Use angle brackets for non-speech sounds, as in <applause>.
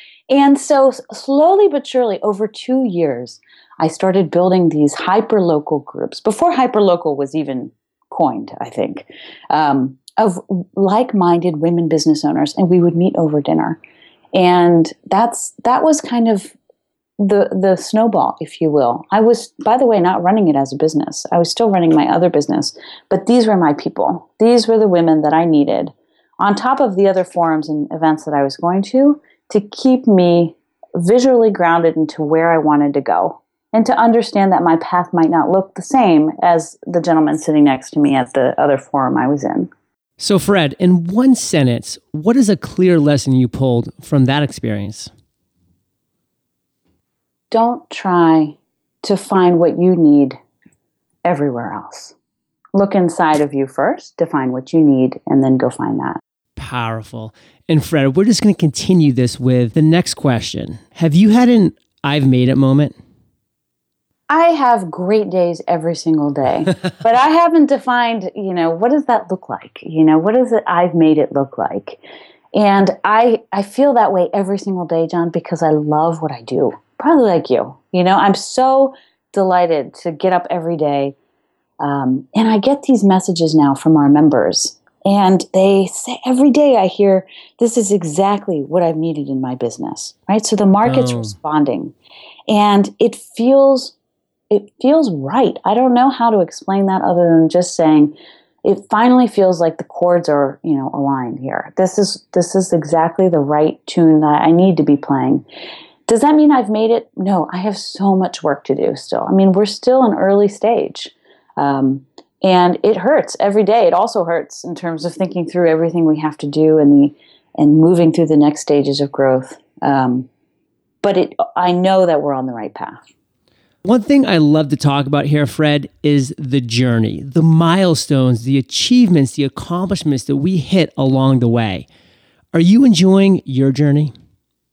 And so, slowly but surely, over two years, I started building these hyper local groups before hyper local was even coined, I think, um, of like minded women business owners. And we would meet over dinner. And that's that was kind of the the snowball, if you will. I was, by the way, not running it as a business. I was still running my other business, but these were my people. These were the women that I needed, on top of the other forums and events that I was going to, to keep me visually grounded into where I wanted to go and to understand that my path might not look the same as the gentleman sitting next to me at the other forum I was in. So, Fred, in one sentence, what is a clear lesson you pulled from that experience? Don't try to find what you need everywhere else. Look inside of you first to find what you need and then go find that. Powerful. And Fred, we're just going to continue this with the next question. Have you had an I've made it moment? I have great days every single day, <laughs> but I haven't defined, you know, what does that look like? You know, what is it I've made it look like? And I I feel that way every single day, John, because I love what I do. Probably like you. You know, I'm so delighted to get up every day. Um, and I get these messages now from our members and they say every day I hear, this is exactly what I've needed in my business, right? So the market's oh. responding and it feels, it feels right. I don't know how to explain that other than just saying, it finally feels like the chords are, you know, aligned here. This is, this is exactly the right tune that I need to be playing. Does that mean I've made it? No, I have so much work to do still. I mean, we're still an early stage. Um, and it hurts every day. It also hurts in terms of thinking through everything we have to do and the and moving through the next stages of growth. Um, but it, I know that we're on the right path. One thing I love to talk about here, Fred, is the journey, the milestones, the achievements, the accomplishments that we hit along the way. Are you enjoying your journey?